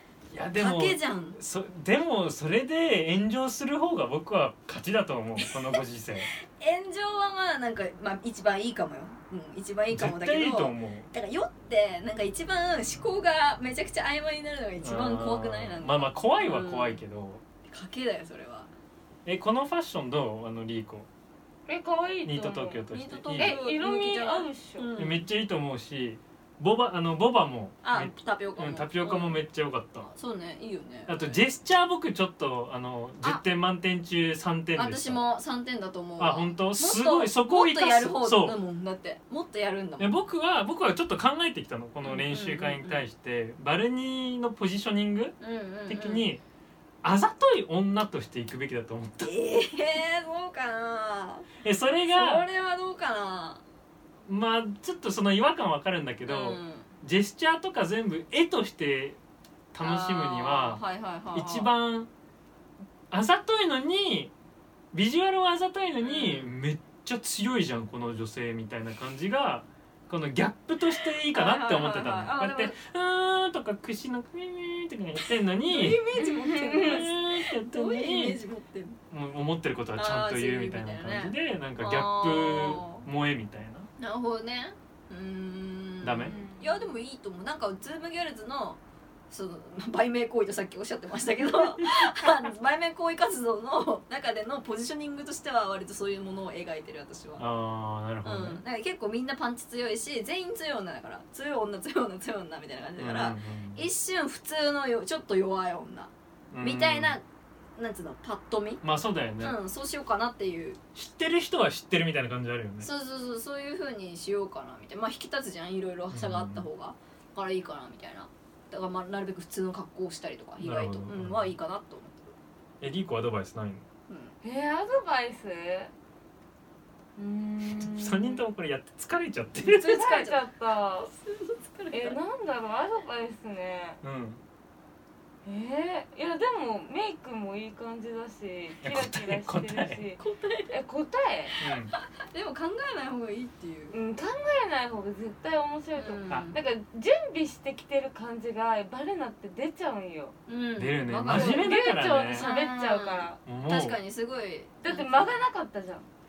いやで賭もけじゃんそでもそれで炎上する方が僕は勝ちだと思うこのご時世炎上はまあなんか、まあ、一番いいかもよ、うん、一番いいかもだ絶けど対いいと思うだから酔ってなんか一番思考がめちゃくちゃ曖昧になるのが一番怖くないあなーんかまあまあ怖いは怖いけど、賭けだよそれはえこのファッションどうあのリーコえ可愛いニーとト思う東京としてニートいい東え京色味合うっしょ、うんめっちゃいいと思うしボバあのボバもあめっタピオカも、うん、タピオカもめっっちゃ良かった、そうねいいよねあとジェスチャー僕ちょっとあのあ10点満点中3点でした私も3点だと思うわあ本当もっとすごいそこをもっ生とかやする方そだうもんだってもっとやるんだもえん僕は僕はちょっと考えてきたのこの練習会に対して、バルニーのポジショニングうんうんうん的に、あざとい女としていくべきだと思ったええー、どうかなえそれそがれはどうかなまあちょっとその違和感わかるんだけど、うんジェスチャーとか全部絵として楽しむにはあーはいはいはいはい一番あざといのにビジュアルはあざといのに、うめっちゃ強いじゃんこの女性みたいな感じがこのギャップとしていいかなって思ってたのはいはいはいはいこうやって「うーん」とか串の「ミミー」とかやってんのにイメージ持っ「うてるーん」ってやってんどのういうイメーにジ持ってるもう思ってることはちゃんと言うみたいな感じでなんかギャップ萌えみたいな。なるほどねうーんダメいやでもいいと思うなんかズームギャルズのその売名行為とさっきおっしゃってま したけどあの売名行為活動の中でのポジショニングとしては割とそういうものを描いてる私は。あーなるうほどねん、なんか結構みんなパンチ強いし全員強い女だから強い女強い女強い女みたいな感じだから、うん一瞬普通のよちょっと弱い女うんみたいな、なんつうのパッと見、まあそうだよね、うん、そうしようかなっていう知ってる人は知ってるみたいな感じあるよねそうそうそうそういうふうにしようかなみたいなまあ引き立つじゃんいろいろ差があった方が、だからいいかなみたいなだからまあなるべく普通の格好をしたりとか意外と、なるほどうん、はいいかなと思ってえリーコアドバイスないのる、えーアドバイスうーん3人ともこれやって疲れちゃってうん、る普通に疲疲れれち ちゃゃったうえなんだろうアドバイスねうんえー、いやでもメイクもいい感じだしキラキラしてるし答ええ答 えでも考えない方がいいっていう、うん考えない方が絶対面白いと思う、うんあなんか準備してきてる感じがバレなって出ちゃうんようん出るねわか真面目だからね流暢に喋っちゃうからうんもう確かにすごいだって間がなかったじゃん